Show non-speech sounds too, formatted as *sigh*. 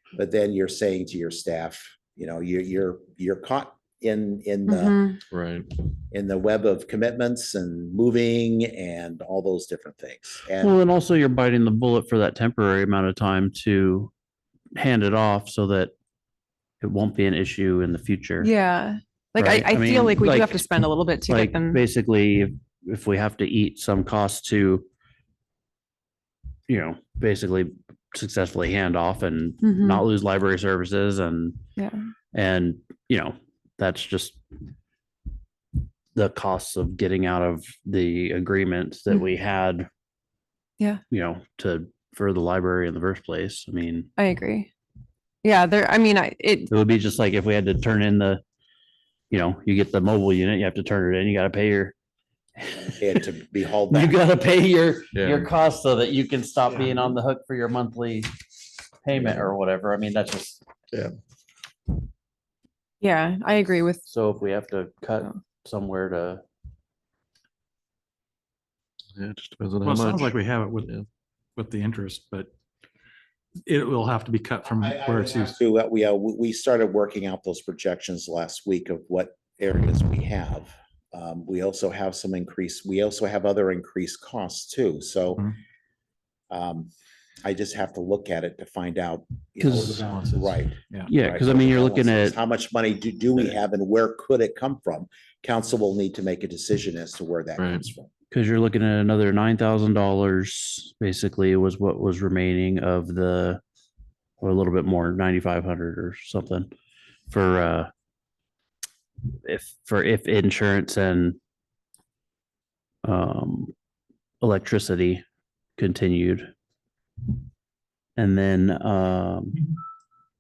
But then you're saying to your staff, you know, you're, you're, you're caught in, in the, Mhm. Right. in the web of commitments and moving and all those different things. And Well, and also you're biting the bullet for that temporary amount of time to hand it off so that it won't be an issue in the future. Yeah. Like Right, I, I I feel mean, like we do like- have to spend a little bit to get Like them. basically, if- if we have to eat some cost to, you know, basically successfully hand off and Mhm. not lose library services and, Yeah. and, you know, that's just the costs of getting out of the agreements that Mm. we had. Yeah. You know, to, for the library in the first place. I mean. I agree. Yeah, there, I mean, I, it, It would be just like if we had to turn in the, you know, you get the mobile unit, you have to turn it in, you gotta pay your. *laughs* and to be hauled You back. gotta pay your, Yeah. your cost so that you can stop being on the hook for your monthly payment or whatever. I mean, that's just, yeah, I agree with, so if we have to cut somewhere to. Yeah, it just depends on Well, how it sounds like much. we have it with, Yeah. with the interest, but it will have to be cut from I- I where would it's have used. To what we, uh, we we started working out those projections last week of what areas we have. Um, we also have some increase, we also have other increased costs too, so. Mhm. Um, I just have to look at it to find out. you know, 'Cause- Balances. Right. Yeah, right, cause I what mean, the you're looking balance at, is, How much money do, do we have and where could it come from? Council will need to make a decision as to where that Right. comes from. cause you're looking at another nine thousand dollars, basically was what was remaining of the. Or a little bit more, ninety-five hundred or something for, uh. If, for if insurance and. Um, electricity continued. And then, um.